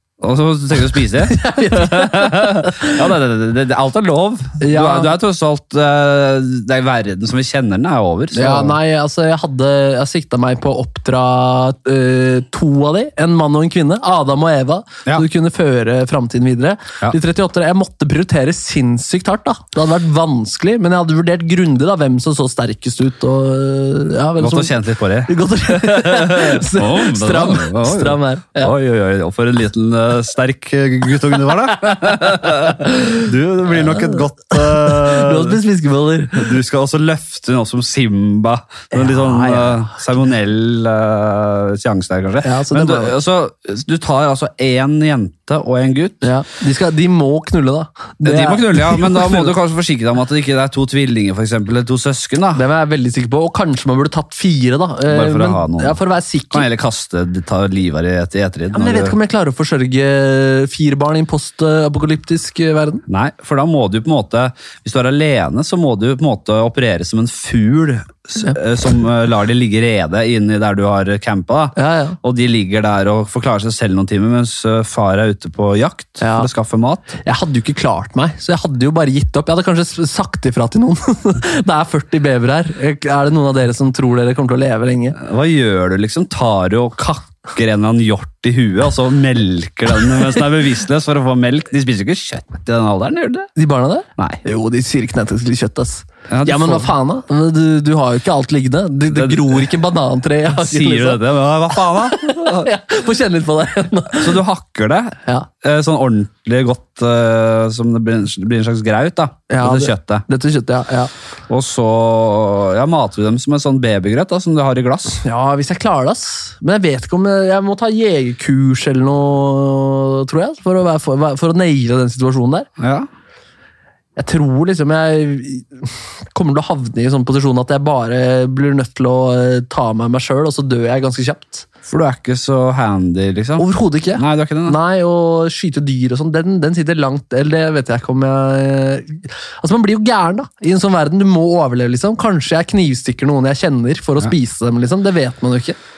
Og så trenger du å spise. ja, det, det, det, det, alt er lov. Du, Ja. er, du er tross alt eh, Det er verden som vi kjenner den, er over. Så. Ja, nei, altså Jeg hadde, jeg sikta meg på å oppdra eh, to av de. En mann og en kvinne. Adam og Eva. Ja. Så du kunne føre framtiden videre. Ja. De 38, Jeg måtte prioritere sinnssykt hardt. da. Det hadde vært vanskelig, men jeg hadde vurdert grundig da, hvem som så sterkest ut. og... eh, Ja, hvem Godt å som... kjenne litt på det. Godt å kjenne. Å, men- stram, Oi. stram her. Ja. Oi, oi, oi, og for en liten eh, sterk eh, guttunge du var, da. Du det blir nok et godt eh, Lov til å spise fiskeboller. Du skal også løfte noe som Simba. Det er en litt sånn Ja, ja, ja. seremoniell eh, seanse der, kanskje. Ja, så det Men du, må- altså, du tar altså én jente og en gutt. Ja, de, skal, de må knulle, da. Det de må er- knulle, ja, men da må du kanskje forsikre deg om at det ikke er to tvillinger for eksempel, eller to søsken. da. Det var jeg veldig sikker på, og kanskje man burde tatt fire, da. Eh, Bare for å men, ha noen. Ja, for å være sikker. Kan heller kaste ta livet av det etter ettertid. Ja, men jeg vet ikke om jeg klarer å eh, forsørge fire barn i en postapokalyptisk eh, verden. Nei, for da må du på en måte, hvis du er står alene, så må du på en måte operere som en fugl s- eh, som eh, lar de ligge rede inni der du har campa. da. Ja, ja. Og de ligger der og forklarer seg selv noen timer, mens eh, far er ute på jakt Ja. for å skaffe mat. Jeg hadde jo ikke klart meg, så jeg hadde jo bare gitt opp. Jeg hadde kanskje s- sagt ifra til noen. det er 40 bever her. Eh, Er det noen av dere som tror dere kommer til å leve lenge? Hva gjør du, liksom? Tar du og kakker en eller annen hjort i huet, og så melker den mens den er bevisstløs for å få melk? De spiser jo ikke kjøtt i den alderen, gjør de det? De barna der? Nei. Jo, de sier knettes til kjøtt, ass. Ja, Ja, du men får- hva faen, da? Du, du har jo ikke alt liggende. Det, det Det- gror ikke banantre i hagen. Sier du liksom. dette? Hva hva faen, da? Ja, Få kjenne litt på det. Så du hakker det? ja. eh, Sånn ordentlig godt, eh, som det blir en det blir en slags graut, da. Ja, dette det- kjøttet. Dette kjøttet, ja. ja. Og så ja, mater du dem som en sånn babygrøt da, som du har i glass. Ja, hvis jeg klarer det, ass. Men jeg vet ikke om jeg, jeg må ta jegerkurs eller noe, tror jeg, for å, være, for, for å naile den situasjonen der. Ja. Jeg tror liksom jeg kommer til å havne i en sånn posisjon at jeg bare blir nødt til å eh, ta meg meg sjøl, og så dør jeg ganske kjapt. For du er ikke så handy, liksom. Overhodet ikke. Nei, du er ikke det? Nei. Nei, og skyte dyr og sånn, den, den sitter langt Eller det vet jeg ikke om jeg Altså, man blir jo gæren, da, i en sånn verden. Du må overleve, liksom. Kanskje jeg knivstikker noen jeg kjenner, for å spise dem, liksom. Det vet man jo ikke.